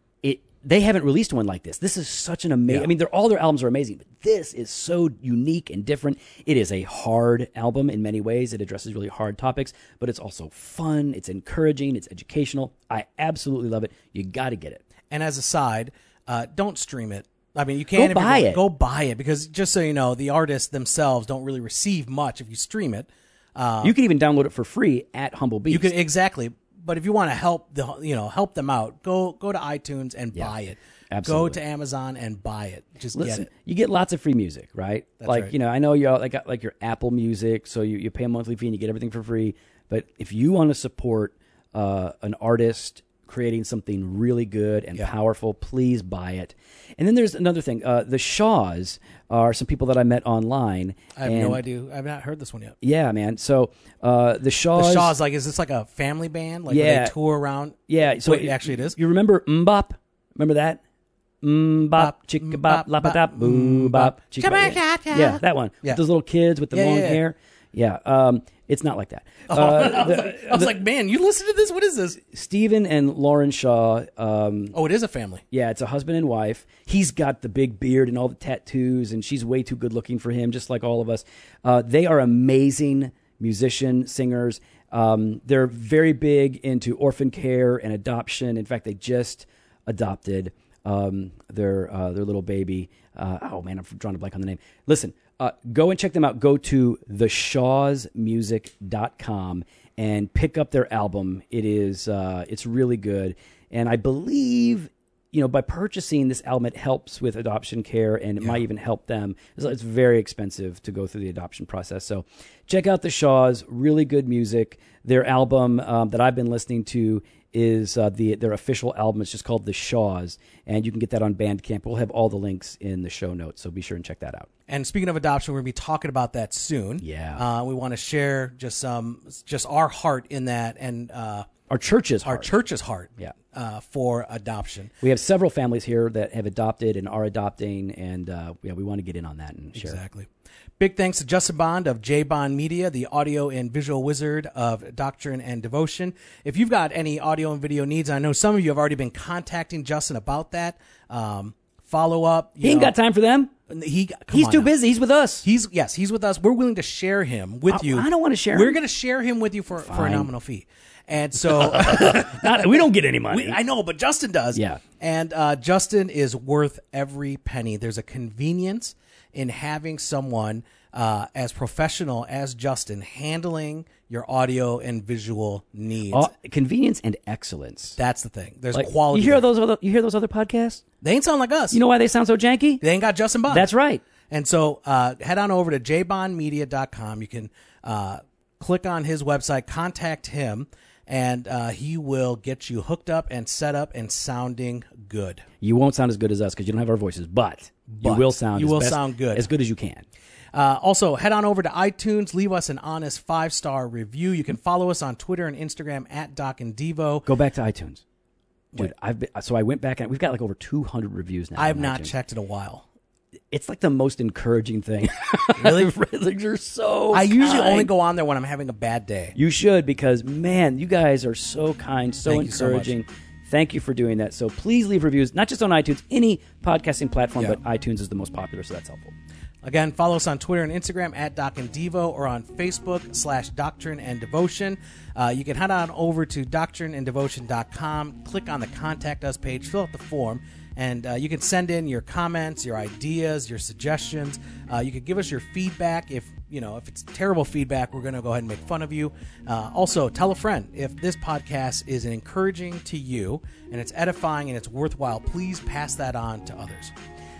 it they haven't released one like this. This is such an amazing. I mean, they're, all their albums are amazing, but this is so unique and different. It is a hard album in many ways. It addresses really hard topics, but it's also fun. It's encouraging. It's educational. I absolutely love it. You got to get it. And as a side, uh, don't stream it. I mean, you can if you buy want- it. Go buy it because just so you know, the artists themselves don't really receive much if you stream it. you can even download it for free at Humble Beast. You could exactly, but if you want to help the you know help them out, go go to iTunes and buy it. absolutely. Go to Amazon and buy it. Just Listen, get it. you get lots of free music, right? like right. you know, I know you all like got like your Apple Music, so you, you pay a monthly fee and you get everything for free. But if you want to support uh, an artist creating something really good and powerful, please buy it. And then there's another thing: uh, the Shaws are some people that I met online. I have and, no idea. I've not heard this one yet. Yeah, man. So uh, the Shaws. Shaw's like, is this like a family band? Like where Yeah. they tour around? Yeah. So Wait, actually it is? You remember Mbop? Remember that? Mbop, chicka bop, bop, lapa tap, boo bop, chicka bop. Yeah, Chicka-bop. Yeah, that one. Yeah. With those little kids with the Yeah, long yeah, Oh. yeah. hair. Yeah. Um, it's not like that. Uh, the- I was like, man, you listen to this? What is this? Stephen and Lauren Shaw. Um, Oh, it is a family. yeah, it's a husband and wife. He's got the big beard and all the tattoos, and she's way too good looking for him, just like all of us. Uh, they are amazing musician singers. Um, they're very big into orphan care and adoption. In fact, they just adopted um, their uh, their little baby. Uh, oh man, I'm drawing a blank on the name. Listen, uh, go and check them out. Go to theshawsmusic.com and pick up their album. It is uh, it's really good, and I believe you know by purchasing this album, it helps with adoption care, and it might even help them. It's, it's very expensive to go through the adoption process, so check out the Shaws. Really good music. Their album um, that I've been listening to is uh, the their official album. It's just called The Shaws, and you can get that on Bandcamp. We'll have all the links in the show notes, so be sure and check that out. And speaking of adoption, we're gonna be talking about that soon. Yeah. uh, we want to share just some, just our heart in that, and uh, Our churches, our church's heart. Yeah. uh, for adoption. we have several families here that have adopted and are adopting, and uh, yeah, we want to get in on that and share. Exactly. Big thanks to Justin Bond of J Bond Media, the audio and visual wizard of Doctrine and Devotion. If you've got any audio and video needs, I know some of you have already been contacting Justin about that. Um, follow up. He ain't got time for them. He come He's on too now. busy. He's with us. He's yes, he's with us. We're willing to share him with you. I don't wanna share We're him. going to share him with you for, for a nominal fee, and so Not- we don't get any money. We- I know, but Justin does. Yeah. And uh, Justin is worth every penny. There's a convenience in having someone uh, as professional as Justin handling your audio and visual needs. Uh, convenience and excellence. That's the thing. There's Like, quality. You hear there. those? Other, you hear those other podcasts? they ain't sound like us. You know why they sound so janky? they ain't got Justin Bond. That's right. And so uh, head on over to jbondmedia.com. You can uh, click on his website, contact him, and uh, he will get you hooked up and set up and sounding good. You won't sound as good as us because you don't have our voices, but, you will sound. you as will best- sound good. as good as you can. Uh, also, head on over to iTunes, leave us an honest five star review. You can follow us on Twitter and Instagram at Doc and Devo. Go back to iTunes, dude. I've been, so I went back and we've got like over two hundred reviews now. I have on not iTunes. checked in a while. It's like the most encouraging thing. Really? Like, You're so. I usually kind. only go on there when I'm having a bad day. You should because man, you guys are so kind, so Thank you so much. encouraging. Thank you for doing that. So please leave reviews, not just on iTunes, any podcasting platform, Yeah. but iTunes is the most popular, so that's helpful. Again, follow us on Twitter and Instagram at Doc and Devo or on Facebook slash Doctrine and Devotion. Uh, you can head on over to doctrineanddevotion.com, click on the Contact Us page, fill out the form, and uh, you can send in your comments, your ideas, your suggestions. Uh, you can give us your feedback. If you know if it's terrible feedback, we're going to go ahead and make fun of you. Uh, also, tell a friend if this podcast is encouraging to you and it's edifying and it's worthwhile. Please pass that on to others.